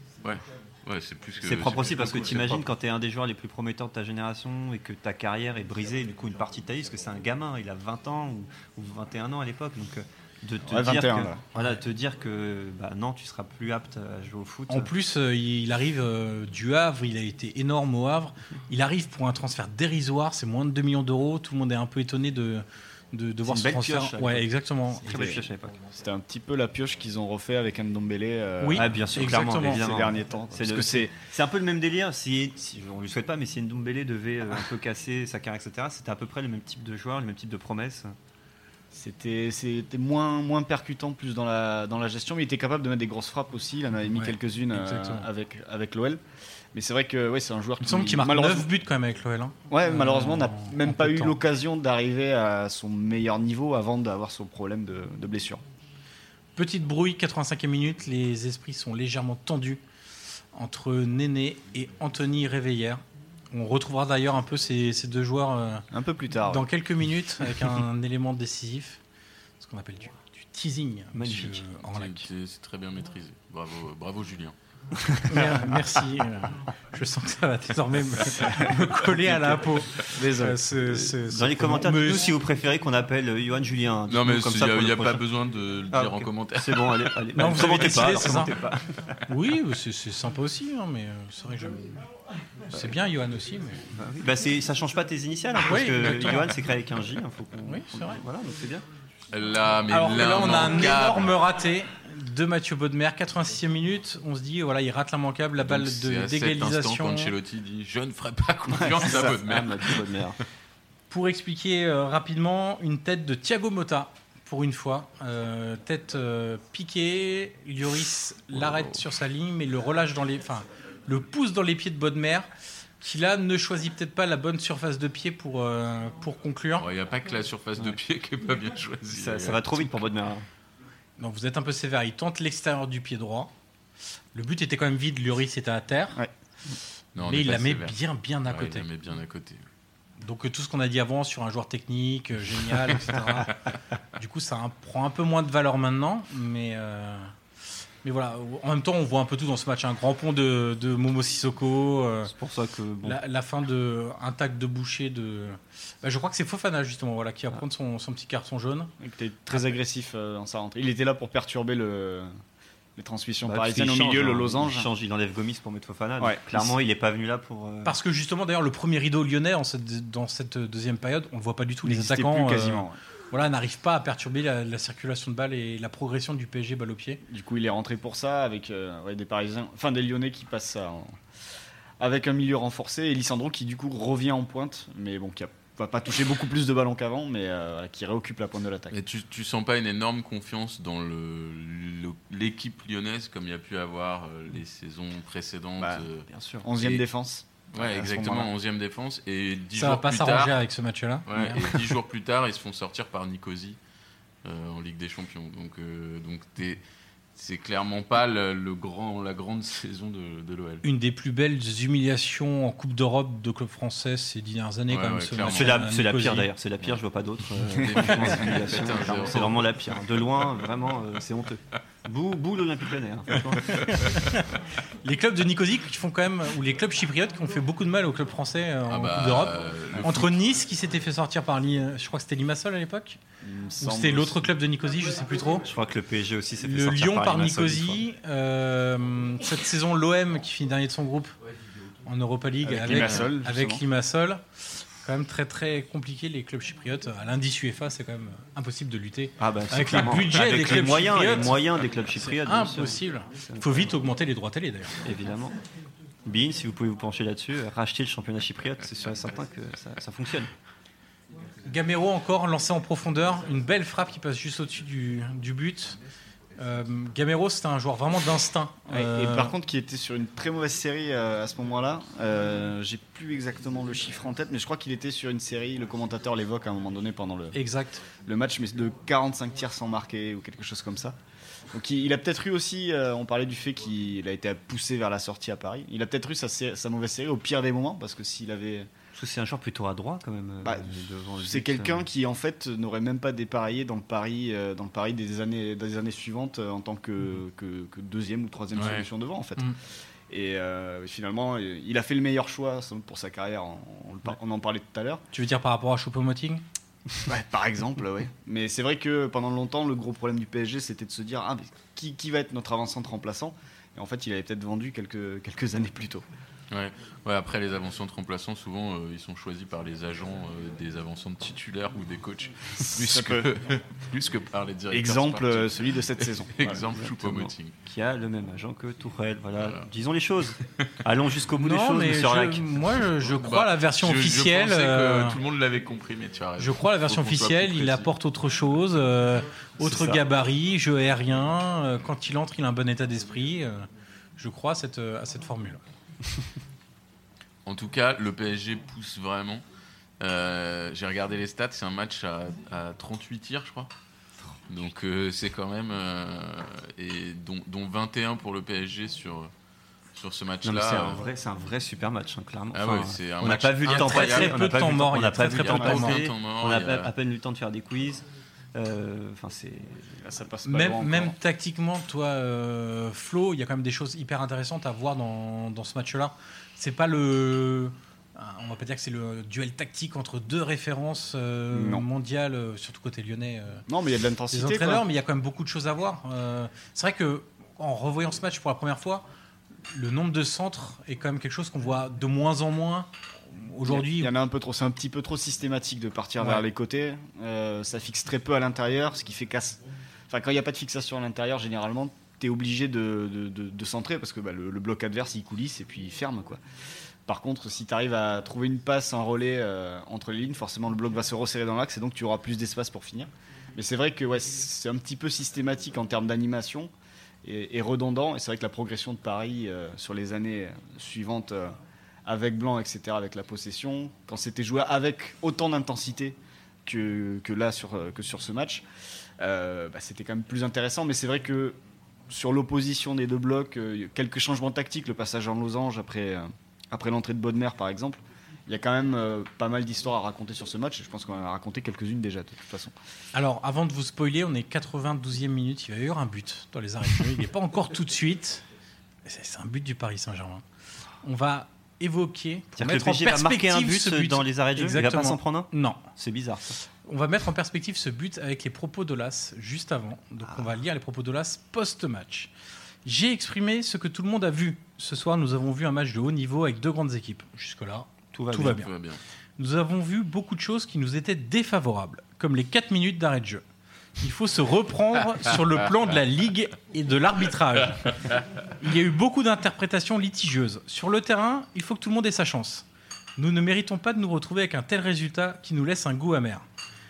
ouais, c'est plus que. C'est propre aussi plus parce que cool, c'est t'imagines propre. quand t'es un des joueurs les plus prometteurs de ta génération et que ta carrière est brisée, du coup une partie de ta vie, parce que c'est un gamin, il a 20 ans ou, ou 21 ans à l'époque, donc euh, de te Ouais, dire 21, que, là. voilà, te dire que bah, non, tu seras plus apte à jouer au foot. En plus, euh, il arrive euh, du Havre, il a été énorme au Havre. Il arrive pour un transfert dérisoire, c'est moins de 2 millions d'euros. Tout le monde est un peu étonné de, de, de voir une ce belle transfert. pioche, à ouais, l'époque. exactement. très belle pioche à l'époque. C'était un petit peu la pioche qu'ils ont refait avec Ndombele euh, Oui, Ah, bien sûr, exactement. clairement, ces évidemment. derniers temps. C'est Parce le- que c'est C'est un peu le même délire, si, si on lui souhaite pas, mais si Ndombele devait euh, un peu casser sa carrière, etc., c'était à peu près le même type de joueur, le même type de promesse. C'était c'était moins, moins percutant, plus dans la, dans la gestion, mais il était capable de mettre des grosses frappes aussi. Il en avait mis Ouais, quelques-unes euh, exactement. avec, avec l'OL. Mais c'est vrai que ouais, c'est un joueur Il me semble qui, qu'il marque malheureusement, 9 buts quand même avec l'OL. hein. ouais, malheureusement n'a en- en même pas peu de eu temps. l'occasion d'arriver à son meilleur niveau avant d'avoir son problème de, de blessure. Petite brouille, 85e minute, les esprits sont légèrement tendus entre Néné et Anthony Réveillère. On retrouvera d'ailleurs un peu ces, ces deux joueurs euh, Un peu plus Ah tard. dans quelques minutes avec un élément décisif, ce qu'on appelle du, du teasing. Magnifique. monsieur Orlac. C'est- C'est très bien maîtrisé. Bravo, euh, bravo Julien. Mer- Merci. euh, Je sens que ça va désormais me, me coller à la peau. Désolé. euh, ce- ce- ce Dans les comment. commentaires, Mais dites-nous si vous préférez qu'on appelle euh, Johan Julien. Non, dites-nous mais comme il ça pour n'y le a pas prochain. besoin de le Ah, dire en ok. commentaire. C'est bon, allez, allez. Non, vous avez Commentez décidé, pas, alors, c'est ça commentez pas. Oui, c'est c'est sympa aussi, hein, mais euh, c'est vrai que j'aime- c'est bien Johan aussi. Mais... Bah c'est, ça change pas tes initiales, hein, parce Ah Oui, que exactement. Johan c'est créé avec un J. hein, faut qu'on- Oui, c'est vrai. Voilà, donc c'est bien. Là, mais Alors que là, on a un l'immanquable. énorme raté de Mathieu Baudemer, 86e minute. On se dit, voilà, il rate l'immanquable, la balle Donc, c'est de à cet instant d'égalisation. qu'Ancelotti dit Je ne ferai pas confiance à votre mère. Pour expliquer euh, rapidement, une tête de Thiago Motta, pour une fois. Euh, tête euh, piquée, Lloris l'arrête sur sa ligne, mais le relâche dans les. Enfin, le pousse dans les pieds de Baudemer, qui là ne choisit peut-être pas la bonne surface de pied pour, euh, pour conclure. Il n'y a pas que la surface de pied qui n'est pas bien choisie. Ça, euh, ça va trop vite pour votre mère. hein. Non, vous êtes un peu sévère. Il tente l'extérieur du pied droit. Le but était quand même vide. Lloris était à terre. Non, on mais est il pas la met sévère. bien, bien à Ouais, côté. Il la met bien à côté. Donc euh, tout ce qu'on a dit avant sur un joueur technique, euh, génial, etc. du coup, ça un- prend un peu moins de valeur maintenant. Mais, euh, mais voilà, en même temps, on voit un peu tout dans ce match. Un grand pont de, de Momo Sissoko. euh, C'est pour ça que bon, la, la fin de un tac de boucher de. Bah, je crois que c'est Fofana justement voilà, qui va Ah. prendre son, son petit carton jaune. Il était très agressif euh, dans sa rentrée. Il était là pour perturber le, les transmissions bah, parisiennes il au change, milieu, le hein, losange. Il change, il enlève Gomis pour mettre Fofana. Ouais. donc Clairement, il est pas venu là pour. euh, Parce que justement, d'ailleurs, le premier rideau lyonnais en cette- dans cette deuxième période, on ne le voit pas du tout. Les N'existait attaquants plus euh, quasiment. voilà, n'arrivent pas à perturber la, la circulation de balles et la progression du PSG balle au pied. Du coup, il est rentré pour ça avec euh, ouais, des Parisiens, enfin des Lyonnais qui passent ça en- avec un milieu renforcé et Lissandro qui du coup revient en pointe, mais bon qui a- va pas toucher beaucoup plus de ballons qu'avant, mais euh, qui réoccupe la pointe de l'attaque. Mais tu, tu sens pas une énorme confiance dans le- le- l'équipe lyonnaise comme il y a pu avoir euh, les saisons précédentes. Bah, euh, Bien sûr. 11 e Et- défense. à ouais, ce exactement, moment-là. 11e défense. Et 10 Ça va jours pas plus s'arranger tard, avec ce match-là. ouais, Mais- et dix jours plus tard, ils se font sortir par Nicosie euh, en Ligue des Champions. Donc, euh, donc t'es- c'est clairement pas le, le grand, la grande saison de, de l'OL. Une des plus belles humiliations en Coupe d'Europe de club français ces dernières années, Ouais, quand même. ouais, ce clairement. match C'est à la, c'est la Nicosie. pire d'ailleurs, c'est la pire, je vois pas d'autre. euh, Des humiliation, Putain, clairement, j'ai- c'est vraiment la pire. De loin, vraiment, euh, c'est honteux. Bou, bou l'Olympique Lyonnais. hein, franchement. Les clubs de Nicosie qui font quand même, ou les clubs chypriotes qui ont fait beaucoup de mal aux clubs français euh, en Ah bah, Coupe d'Europe. euh, le Entre Nice qui s'était fait sortir par, Li- euh, je crois que c'était Limassol à l'époque, ou c'était l'autre club de Nicosie, je sais plus trop. Je crois que le PSG aussi s'est fait Le sortir Lyon par, Limassol une fois. Nicosie, euh, cette saison l'OM qui finit dernier de son groupe en Europa League Avec avec, Limassol, euh, avec justement. Limassol. Quand même très très compliqué les clubs chypriotes. À l'indice UEFA, c'est quand même impossible de lutter. Ah bah, c'est Avec clairement- le budget avec des les clubs moyens, les chypriotes, Ah, moyens des clubs chypriotes. Ah, bien sûr. Impossible. Il faut vite augmenter les droits télé d'ailleurs. Évidemment. Bean, si vous pouvez vous pencher là-dessus, euh, racheter le championnat chypriote, c'est sûr et certain que ça, ça fonctionne. Gamero encore lancé en profondeur, une belle frappe qui passe juste au-dessus du, du but. Euh, Gamero, c'est un joueur vraiment d'instinct. Ouais, Euh, Et par contre, qui était sur une très mauvaise série euh, à ce moment-là, euh, j'ai plus exactement le chiffre en tête, mais je crois qu'il était sur une série, le commentateur l'évoque à un moment donné pendant le, exact. le match, mais de 45 tirs sans marquer ou quelque chose comme ça. Donc il, il a peut-être eu aussi, euh, on parlait du fait qu'il a été poussé vers la sortie à Paris, il a peut-être eu sa, sé- sa mauvaise série au pire des moments, parce que s'il avait... Parce que c'est un joueur plutôt à droit quand même. euh, Bah, devant le C'est but, quelqu'un euh, qui en fait n'aurait même pas dépareillé dans le pari, euh, dans le pari des années, des années suivantes euh, en tant que, que- que deuxième ou troisième Ouais. solution devant en fait. Mm. Et euh, finalement, euh, il a fait le meilleur choix sans doute, pour sa carrière. On, on le par- on en parlait tout à l'heure, Tu veux dire par rapport à Choupo-Moting par exemple. ouais. Mais c'est vrai que pendant longtemps, le gros problème du PSG, c'était de se dire ah, mais qui, qui va être notre avant-centre remplaçant. Et en fait, il avait peut-être vendu quelques, quelques années plus tôt. Ouais. Ouais, après les avancements de remplaçants, souvent euh, ils sont choisis par les agents euh, des avancements de titulaires ou des coachs, plus, Ça que, peut- plus que par les directeurs. Exemple, sportifs. euh, celui de cette saison. Voilà. Exemple Choupo-Moting. euh, qui a le même agent que Tourelle. Voilà. Voilà. Disons les choses. Allons jusqu'au bout des Non, choses, mais monsieur Arlac. je, moi je, je crois Bah, la version je- je officielle. pensais que euh, tout le monde l'avait compris, mais tu as raison. Je crois la version Faut qu'on soit officielle, plus il précis. apporte autre chose, euh, autre ça. gabarit, jeu aérien. euh, quand il entre, il a un bon état d'esprit. euh, je crois à cette, euh, à cette formule. En tout cas, le PSG pousse vraiment. Euh, J'ai regardé les stats, c'est un match à, à 38 tirs, je crois. Donc euh, c'est quand même. euh, et dont, dont 21 pour le PSG sur, sur ce Non, mais match-là. c'est un vrai, c'est un vrai vu match, hein, clairement. euh, Ah Enfin, ouais, c'est un on n'a match pas vu le temps incroyable. Très, passer, très on peu n'a de pas temps vu- mort, il on y a n'a pas très, vu très le peu de temps temps mort. passer, Temps mort, on n'a il y pas- a- à peine eu le temps de faire des quiz. Euh, Enfin, c'est Là, ça passe pas loin Même, encore. même tactiquement, toi, euh, Flo, il y a quand même des choses hyper intéressantes à voir dans, dans ce match-là. C'est pas le. On va pas dire que c'est le duel tactique entre deux références euh, Non. mondiales, euh, surtout côté lyonnais. euh, Non, mais il y a de des l'intensité. entraîneurs, quoi. mais il y a quand même beaucoup de choses à voir. Euh, c'est vrai que en revoyant ce match pour la première fois, le nombre de centres est quand même quelque chose qu'on voit de moins en moins Il aujourd'hui. y en a un peu trop. C'est un petit peu trop systématique de partir Ouais. vers les côtés. Euh, ça fixe très peu à l'intérieur, ce qui fait casse. Enfin, quand il n'y a pas de fixation à l'intérieur, généralement, tu es obligé de, de- de- de centrer parce que bah, le, le bloc adverse il coulisse et puis il ferme quoi. Par contre, si tu arrives à trouver une passe en relais euh, entre les lignes, forcément le bloc va se resserrer dans l'axe et donc tu auras plus d'espace pour finir. Mais c'est vrai que ouais, c'est un petit peu systématique en termes d'animation et, et redondant. Et c'est vrai que la progression de Paris euh, sur les années suivantes euh, avec Blanc, etc., avec la possession, quand c'était joué avec autant d'intensité que, que là sur, euh, que sur ce match, euh, bah, c'était quand même plus intéressant. Mais c'est vrai que sur l'opposition des deux blocs, euh, quelques changements tactiques, le passage en losange après, euh, après l'entrée de Bodmer par exemple. Il y a quand même euh, pas mal d'histoires à raconter sur ce match. et Je pense qu'on en a raconté quelques-unes déjà, de toute façon. Alors, avant de vous spoiler, on est 92e minute, il va y avoir un but dans les arrêts. de jeu. Il n'est pas encore tout de suite. C'est c'est un but du Paris Saint-Germain. On va évoquer pour c'est-à-dire que le mettre en PSG va marquer perspective un but, ce but. dans les arrêts de jeu. Il va Exactement. pas s'en prendre un. Non. C'est bizarre. ça. On va mettre en perspective ce but avec les propos d'Olas juste avant. Donc on va lire les propos d'Olas post-match. J'ai exprimé ce que tout le monde a vu. Ce soir, nous avons vu un match de haut niveau avec deux grandes équipes. Jusque-là, Tout va tout bien. va bien. Tout va bien. Nous avons vu beaucoup de choses qui nous étaient défavorables, comme les 4 minutes d'arrêt de jeu. Il faut se reprendre sur le plan de la Ligue et de l'arbitrage. Il y a eu beaucoup d'interprétations litigieuses. Sur le terrain, il faut que tout le monde ait sa chance. Nous ne méritons pas de nous retrouver avec un tel résultat qui nous laisse un goût amer.